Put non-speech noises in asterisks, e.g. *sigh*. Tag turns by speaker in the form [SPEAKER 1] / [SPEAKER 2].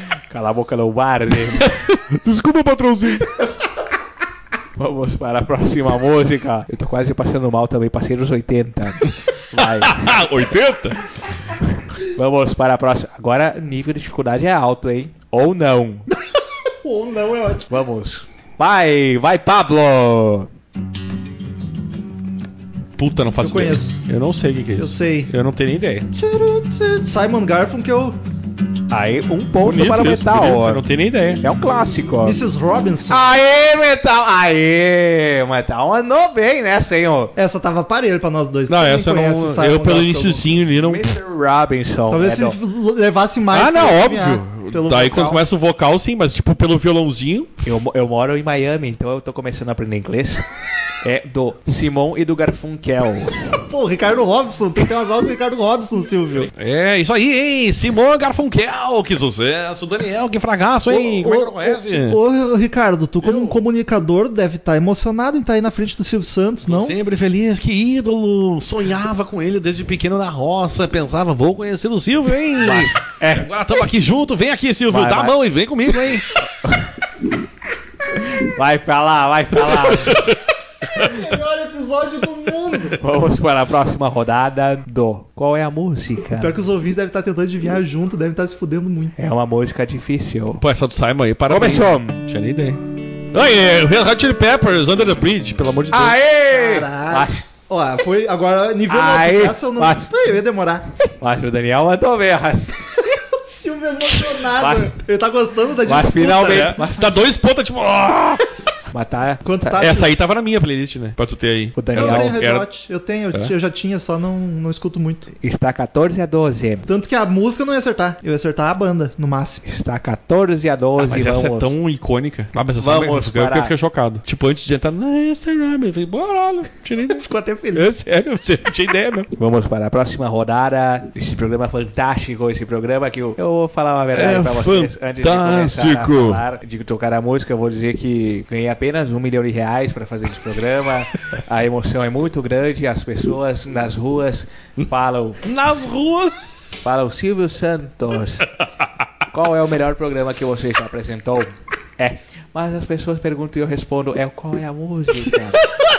[SPEAKER 1] Cala a boca, Lombardi.
[SPEAKER 2] Desculpa, patrãozinho.
[SPEAKER 1] Vamos para a próxima música. Eu tô quase passando mal também, passei nos 80. Vai.
[SPEAKER 2] *laughs* Ah, 80?
[SPEAKER 1] Vamos para a próxima. Agora, nível de dificuldade é alto, hein? Ou não.
[SPEAKER 3] Ou não, é ótimo.
[SPEAKER 1] Vamos. Vai, vai, Pablo.
[SPEAKER 2] Puta, não faço
[SPEAKER 3] Eu conheço.
[SPEAKER 2] ideia. Eu não sei o que, que é isso.
[SPEAKER 3] Eu sei.
[SPEAKER 2] Eu não tenho nem ideia.
[SPEAKER 3] Simon Garfunkel,
[SPEAKER 1] Aí, um ponto para o
[SPEAKER 2] isso,
[SPEAKER 1] metal.
[SPEAKER 2] bonito.
[SPEAKER 1] ó.
[SPEAKER 2] Eu não tenho nem ideia.
[SPEAKER 1] É um clássico. ó.
[SPEAKER 3] Mrs. Robinson.
[SPEAKER 2] Ah!
[SPEAKER 1] Aê, metal. Aê, metal. Andou bem nessa, hein, ó.
[SPEAKER 3] Essa tava parelho pra nós dois.
[SPEAKER 2] Não,
[SPEAKER 3] Quem
[SPEAKER 2] essa eu
[SPEAKER 3] conhece
[SPEAKER 2] não.
[SPEAKER 3] Simon
[SPEAKER 2] Eu, pelo
[SPEAKER 3] Garfunkel?
[SPEAKER 2] iníciozinho ali, não.
[SPEAKER 1] Mr. Robinson.
[SPEAKER 3] Talvez
[SPEAKER 1] é
[SPEAKER 3] se
[SPEAKER 1] do-
[SPEAKER 3] levasse mais.
[SPEAKER 2] Ah,
[SPEAKER 3] pra
[SPEAKER 2] não,
[SPEAKER 3] adivinhar
[SPEAKER 2] óbvio.
[SPEAKER 3] pelo
[SPEAKER 2] Daí
[SPEAKER 3] vocal.
[SPEAKER 2] quando começa o vocal, sim, mas tipo pelo violãozinho.
[SPEAKER 1] eu, mo- eu moro em Miami, então eu tô começando a aprender inglês. É do Simon e do Garfunkel.
[SPEAKER 3] Pô, o Ricardo Robson, tem que ter umas aulas do Ricardo Robson, Silvio.
[SPEAKER 2] É, isso aí, hein? Simon Garfunkel, que sucesso. Daniel, que fracasso, hein? Como é que não conhece?
[SPEAKER 3] Ô, Ricardo, tu como um comunicador deve estar emocionado em estar aí na frente do Silvio Santos, não?
[SPEAKER 2] Sempre feliz, que ídolo. Sonhava com ele desde pequeno na roça. Pensava, vou conhecer o Silvio, hein? É. Agora estamos aqui junto. Vem aqui, Silvio.
[SPEAKER 1] Vai,
[SPEAKER 2] Dá
[SPEAKER 1] vai.
[SPEAKER 2] a mão e vem comigo, hein?
[SPEAKER 1] Vai pra lá, vai pra lá.
[SPEAKER 3] Melhor episódio do mundo!
[SPEAKER 1] Vamos para a próxima rodada do Qual é a Música?
[SPEAKER 3] *laughs*
[SPEAKER 2] Então-
[SPEAKER 3] Pior que os ouvintes devem estar tentando adivinhar junto, devem estar se fudendo muito.
[SPEAKER 1] É uma música difícil.
[SPEAKER 2] Pô, essa do Simon aí, parabéns.
[SPEAKER 1] Começou.
[SPEAKER 2] Não tinha nem ideia. Ai, é, Red Hot Chili Peppers, Under the Bridge, pelo amor de Deus.
[SPEAKER 1] Aê!
[SPEAKER 3] Caralho. Ó, foi agora nível
[SPEAKER 1] Aí,
[SPEAKER 3] nosso, essa eu não.
[SPEAKER 1] vai.
[SPEAKER 3] Pô, eu ia demorar.
[SPEAKER 1] Mas o Daniel mandou bem. mas-
[SPEAKER 3] o Silvio é emocionado.
[SPEAKER 1] Vai.
[SPEAKER 3] Ele tá gostando da
[SPEAKER 1] Mas
[SPEAKER 2] É,
[SPEAKER 1] finalmente.
[SPEAKER 2] Tá dois pontos, tipo. ah!
[SPEAKER 1] Mas tá.
[SPEAKER 3] Quanto tá?
[SPEAKER 2] Essa aí tava na minha playlist, né? Pra tu ter aí. É?
[SPEAKER 1] O
[SPEAKER 3] Eu tenho
[SPEAKER 1] Daniel
[SPEAKER 3] Red
[SPEAKER 2] Era-
[SPEAKER 3] Hot, eu tenho, eu, eu já tinha, só não, não escuto muito.
[SPEAKER 1] está 14 a 12.
[SPEAKER 3] Tanto que a música eu não ia acertar, eu ia acertar a banda, no máximo.
[SPEAKER 1] Está 14 a 12.
[SPEAKER 2] Mas essa é tão icônica. Ah, mas essa
[SPEAKER 1] Vamos
[SPEAKER 2] eu fiquei-
[SPEAKER 1] parar.
[SPEAKER 2] eu fiquei chocado. Tipo, antes de entrar, não, essa é Rabbit. Eu falei, bora, não tinha nem ideia.
[SPEAKER 3] Ficou até feliz.
[SPEAKER 2] É sério, Tipo, eu não tinha
[SPEAKER 1] *laughs*
[SPEAKER 2] ideia, meu.
[SPEAKER 1] Vamos para a próxima rodada. Esse programa é fantástico, esse programa que eu, eu vou falar uma verdade
[SPEAKER 2] É
[SPEAKER 1] pra vocês. Antes de começar a
[SPEAKER 2] fantástico.
[SPEAKER 1] falar, de tocar a música, eu vou dizer que ganhei apenas um milhão de reais para fazer esse programa. A emoção é muito grande, as pessoas nas ruas falam,
[SPEAKER 2] Nas ruas.
[SPEAKER 1] falam Silvio Santos. Qual é o melhor programa que você já apresentou?
[SPEAKER 4] *laughs*
[SPEAKER 1] É. Mas as pessoas perguntam e eu respondo, é qual é a música?